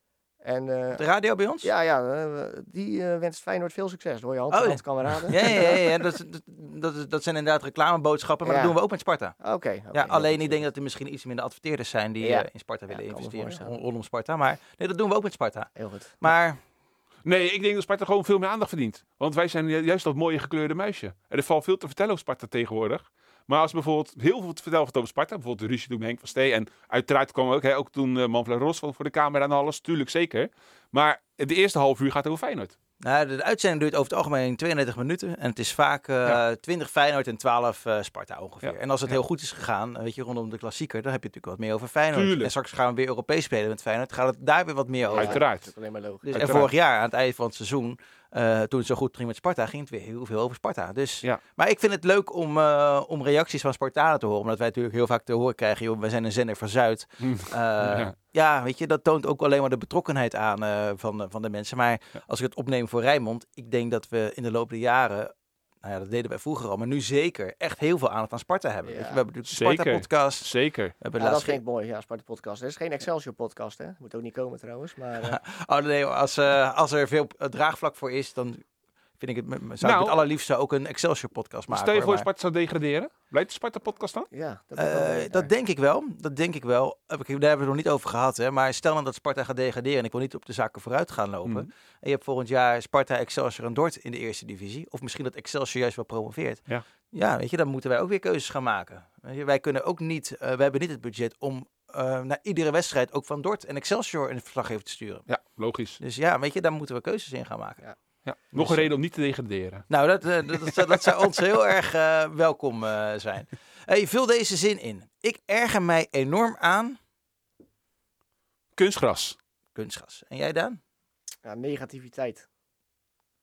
En eh, De radio bij ons? ja, ja eh, die eh, wenst Feyenoord veel succes. Dat hoor je hand Oh, oh, ja. hand, kameraden. Ja, ja, ja, ja, Dat, is- dat, dat, is- dat zijn inderdaad reclameboodschappen, maar Ja. dat doen we ook met Sparta. Oké. oké, Ja, heel alleen goed. ik denk dat er misschien iets minder adverteerders zijn die Ja. eh, in Sparta willen kan me investeren, voorstellen. rond- rondom Sparta. Maar nee, dat doen we ook met Sparta. Heel goed. Maar Nee, ik denk dat Sparta gewoon veel meer aandacht verdient. Want wij zijn ju- juist dat mooie gekleurde muisje. En er valt veel te vertellen over Sparta tegenwoordig. Maar als er bijvoorbeeld heel veel te vertellen valt over Sparta, bijvoorbeeld de ruzie toen met Henk van Stee. En uiteraard kwam ook, hè, ook toen eh Manfred Ros van voor de camera en alles, tuurlijk zeker. Maar de eerste half uur gaat over Feyenoord. nou, de, de uitzending duurt over het algemeen 32 minuten en het is vaak eh, Ja. 20 Feyenoord en 12 eh, Sparta ongeveer. Ja. En als het Ja. heel goed is gegaan, eh, weet je, rondom de klassieker, dan heb je natuurlijk wat meer over Feyenoord. Tuurlijk. En straks gaan we weer Europees spelen met Feyenoord, gaat het daar weer wat meer over. Dat Uiteraard. is alleen maar logisch. Dus, en Uiteraard. vorig jaar, aan het eind van het seizoen, eh, toen het zo goed ging met Sparta, ging het weer heel veel over Sparta. Dus, Ja. Maar ik vind het leuk om, eh, om reacties van Spartanen te horen. Omdat wij natuurlijk heel vaak te horen krijgen, joh, wij zijn een zender van Zuid. Hm. Eh, ja. weet je, dat toont ook alleen maar de betrokkenheid aan eh, van, de- van de mensen. Maar als ik het opneem voor Rijnmond, ik denk dat we in de loop der jaren... Nou ja, dat deden wij vroeger al, maar nu zeker echt heel veel aandacht aan Sparta hebben. Ja. Weet je, we hebben natuurlijk Zeker. de Sparta-podcast. We Zeker. hebben ja, dat laatst vind ik mooi, ja, Sparta Podcast. Er is geen Excelsior Podcast, hè? Moet ook niet komen trouwens. Maar eh, Oh nee, hoor. als, eh, als er veel eh, draagvlak voor is, dan vind ik het, me- me- zou ik Nou. het allerliefste ook een Excelsior-podcast maken. Stel je voor hoor, dat Sparta zou degraderen? Blijft de Sparta-podcast dan? ja, dat, maar- is wel Eh, leuk daar. dat denk ik wel. Dat denk ik wel. Heb ik- Daar hebben we het nog niet over gehad. Hè? Maar stel nou dat Sparta gaat degraderen. En ik wil niet op de zaken vooruit gaan lopen. Mhm. En je hebt volgend jaar Sparta, Excelsior en Dort in de eerste divisie. Of misschien dat Excelsior juist wel promoveert. Ja. ja, weet je, dan moeten wij ook weer keuzes gaan maken. Weet je, Wij kunnen ook niet, eh, we hebben niet het budget om eh, naar iedere wedstrijd ook van Dort en Excelsior een verslaggever te sturen. Ja, logisch. Dus ja, weet je, daar moeten we keuzes in gaan maken. Ja. dus- Nog een reden om niet te degraderen. Nou, dat, eh, dat, dat, zou- dat zou ons heel erg eh, welkom eh, zijn. Hey, vul deze zin in. Ik erger mij enorm aan Kunstgras. kunstgas. En jij dan? Ja, negativiteit.